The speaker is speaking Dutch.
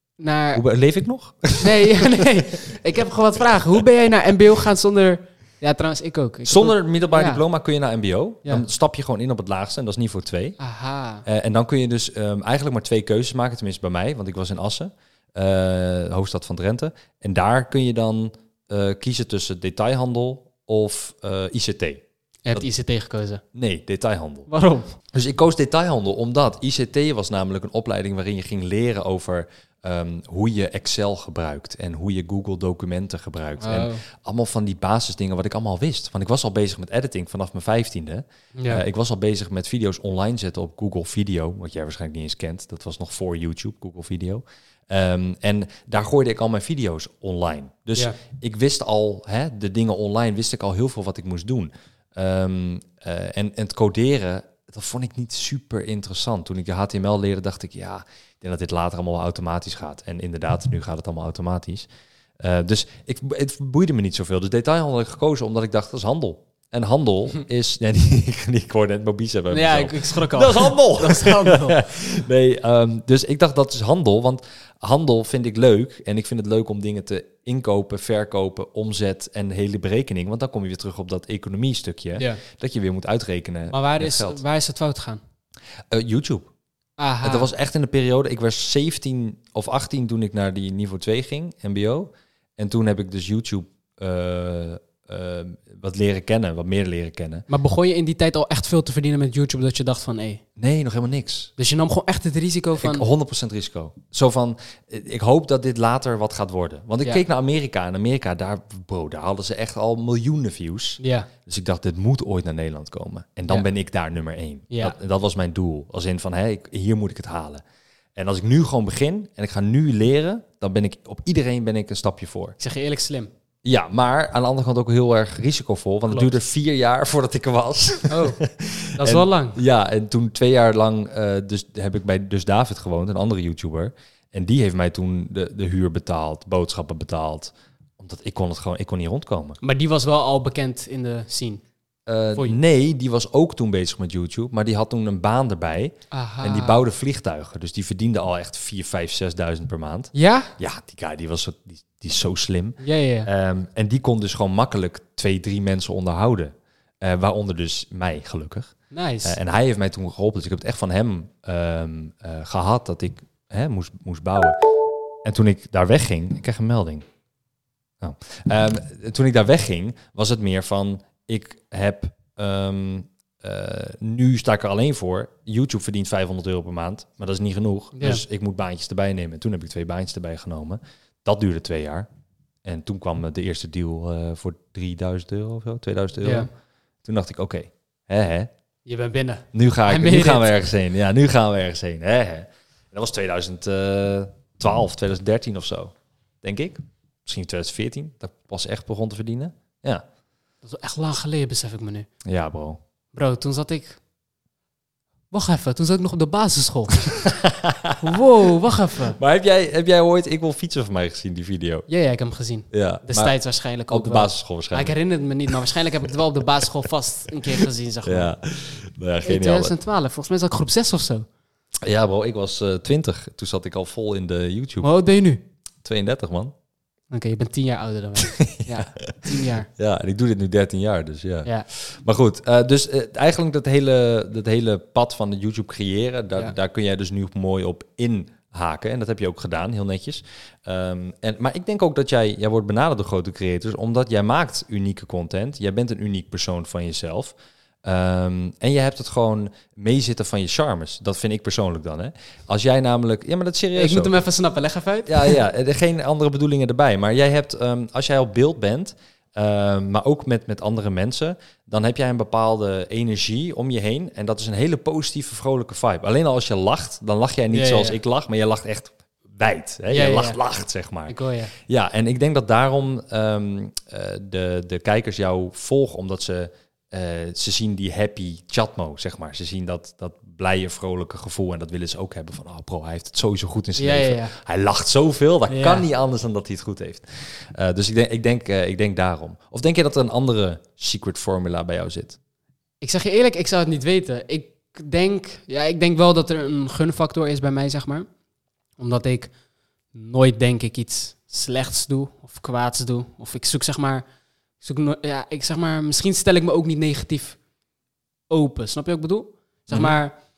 naar... Hoe, be- leef ik nog? Nee, nee. Ik heb gewoon wat vragen. Hoe ben jij naar mbo gaan zonder... Ja, trouwens, ik ook. Ik heb Zonder ook- het middelbaar Ja. diploma kun je naar MBO. Ja. Dan stap je gewoon in op het laagste. En dat is niveau 2. Aha. Eh, en dan kun je dus ehm, eigenlijk maar twee keuzes maken. Tenminste bij mij, want ik was in Assen, eh, hoofdstad van Drenthe. En daar kun je dan eh, kiezen tussen detailhandel of eh, ICT. Je hebt ICT gekozen. Nee, detailhandel. Waarom? Dus ik koos detailhandel omdat ICT was namelijk een opleiding waarin je ging leren over ehm, hoe je Excel gebruikt en hoe je Google documenten gebruikt. En Oh. allemaal van die basisdingen wat ik allemaal wist. Want ik was al bezig met editing vanaf mijn vijftiende. Ja. Eh, ik was al bezig met video's online zetten op Google Video, wat jij waarschijnlijk niet eens kent. Dat was nog voor YouTube, Google Video. Ehm, en daar gooide ik al mijn video's online. Dus Ja. ik wist al, hè, de dingen online, wist ik al heel veel wat ik moest doen. Ehm, eh, en, en het coderen, dat vond ik niet super interessant. Toen ik de HTML leerde, dacht ik, ja, ik denk dat dit later allemaal wel automatisch gaat. En inderdaad, nu gaat het allemaal automatisch. Eh, dus ik, het boeide me niet zoveel. Dus detailhandel heb ik gekozen, omdat ik dacht, dat is handel. En handel is... Nee, ik, ik hoorde net Mobies hebben. ja, ik, ik schrok al. Dat is handel! Dat is handel. Nee, ehm, dus ik dacht dat is handel, want handel vind ik leuk. En ik vind het leuk om dingen te inkopen, verkopen, omzet en de hele berekening. Want dan kom je weer terug op dat economie stukje, Ja. dat je weer moet uitrekenen. Maar waar met is, geld. waar is het fout gegaan? Eh, YouTube. Aha. Dat was echt in de periode, ik was 17 of 18 toen ik naar die niveau 2 ging, mbo. En toen heb ik dus YouTube eh, eh, wat leren kennen, wat meer leren kennen. Maar begon je in die tijd al echt veel te verdienen met YouTube dat je dacht van hé. Nee, nog helemaal niks. Dus je nam gewoon echt het risico van. Ik 100% risico. Zo van, eh, ik hoop dat dit later wat gaat worden. Want ik Ja. keek naar Amerika. En Amerika, daar, bro, daar hadden ze echt al miljoenen views. ja, Dus ik dacht, dit moet ooit naar Nederland komen. En dan Ja. ben ik daar nummer één. Ja. Dat, dat was mijn doel. Als in van, hé, ik- hier moet ik het halen. En als ik nu gewoon begin en ik ga nu leren, dan ben ik op iedereen ben ik een stapje voor. ik zeg je eerlijk slim. Ja, maar aan de andere kant ook heel erg risicovol, want het Klopt. duurde vier jaar voordat ik er was. Oh, dat is En- wel lang. Ja, en toen twee jaar lang eh, dus, heb ik bij Dus David gewoond, een andere YouTuber. En die heeft mij toen de, de huur betaald, boodschappen betaald. Omdat ik kon het gewoon, ik kon niet rondkomen. Maar die was wel al bekend in de scene. Eh, Voor je- nee, die was ook toen bezig met YouTube, maar die had toen een baan erbij. Aha. En die bouwde vliegtuigen, dus die verdiende al echt 4, 5, 6.000 per maand. Ja? Ja, die guy, die, was zo, die, die is zo slim. Ja, ja, ja. Ehm, en die kon dus gewoon makkelijk twee, drie mensen onderhouden. Eh, waaronder dus mij, gelukkig. Nice. Eh, en hij heeft mij toen geholpen. Dus ik heb het echt van hem ehm, eh, gehad dat ik hè, moest, moest bouwen. En toen ik daar wegging, ik kreeg een melding. Oh. Ehm, toen ik daar wegging, was het meer van ik heb. ehm, eh, nu sta ik er alleen voor. YouTube verdient 500 euro per maand, maar dat is niet genoeg. Ja. Dus ik moet baantjes erbij nemen. En toen heb ik twee baantjes erbij genomen. Dat duurde twee jaar. En toen kwam eh, de eerste deal eh, voor 3000 euro of zo, 2000 euro. Ja. Toen dacht ik, oké, hè, hè, Je bent binnen. Nu, ga I ik, made nu gaan it. we ergens heen. Ja, nu gaan we ergens heen. Hè, hè. En Dat was 2012, 2013 of zo. Denk ik. Misschien 2014. Dat ik pas echt begon te verdienen. Ja. Dat is wel echt lang geleden, besef ik me nu. Ja, bro. Bro, toen zat ik... Wacht even, toen zat ik nog op de basisschool. wow, wacht even. Maar heb jij, heb jij ooit Ik wil fietsen van mij gezien, die video? Ja, ja, ik heb hem gezien. Ja. maar Destijds waarschijnlijk ook Op de wel. basisschool Maar ik waarschijnlijk. herinner het me niet, maar waarschijnlijk heb ik het wel op de basisschool vast een keer gezien, zeg maar. Ja. Nou ja, geniaal. In 2012, volgens mij zat ik groep 6 of zo. Ja, bro. Ik was eh 20. Toen zat ik al vol in de YouTube. Maar hoe oud ben je nu? 32, man. Oké, je bent 10 jaar ouder dan mij. ja, 10 jaar. Ja, en ik doe dit nu 13 jaar, dus ja. Ja. Maar goed, eh, dus eh, eigenlijk dat hele, dat hele pad van het YouTube creëren, daar, Ja. daar kun jij dus nu mooi op inhaken. En dat heb je ook gedaan, heel netjes. Ehm, en, maar ik denk ook dat jij, jij wordt benaderd door grote creators, omdat jij maakt unieke content. Jij bent een uniek persoon van jezelf. Ehm, en je hebt het gewoon meezitten van je charmes. Dat vind ik persoonlijk dan. Hè? Als jij namelijk. Ja, maar dat is serieus. Ik zo. moet hem even snappen, leg even uit. Ja, ja, er geen andere bedoelingen erbij. Maar jij hebt, ehm, als jij op beeld bent, ehm, maar ook met, met andere mensen, dan heb jij een bepaalde energie om je heen. En dat is een hele positieve, vrolijke vibe. Alleen al als je lacht, dan lach jij niet Ja, ja, zoals ja. ik lach, maar je lacht echt wijd. Hè? Ja, je ja, lacht, ja. lacht, zeg maar. Ik hoor je. Ja, en ik denk dat daarom ehm, eh, de, de kijkers jou volgen, omdat ze, eh, ze zien die happy chatmo, zeg maar. Ze zien dat, dat blije, vrolijke gevoel en dat willen ze ook hebben van, oh bro, hij heeft het sowieso goed in zijn Ja, ja, leven. ja. Hij lacht zoveel, dat Ja. kan niet anders dan dat hij het goed heeft. Eh, dus ik denk, ik, denk, eh, ik denk daarom. Of denk je dat er een andere secret formula bij jou zit? Ik zeg je eerlijk, ik zou het niet weten. Ik denk, ja, ik denk wel dat er een gunfactor is bij mij, zeg maar. Omdat ik nooit, denk ik, iets slechts doe of kwaads doe. Of ik zoek, zeg maar, ik zoek no- ja, ik zeg maar, misschien stel ik me ook niet negatief open. Snap je wat ik bedoel? Zeg Mhm. maar,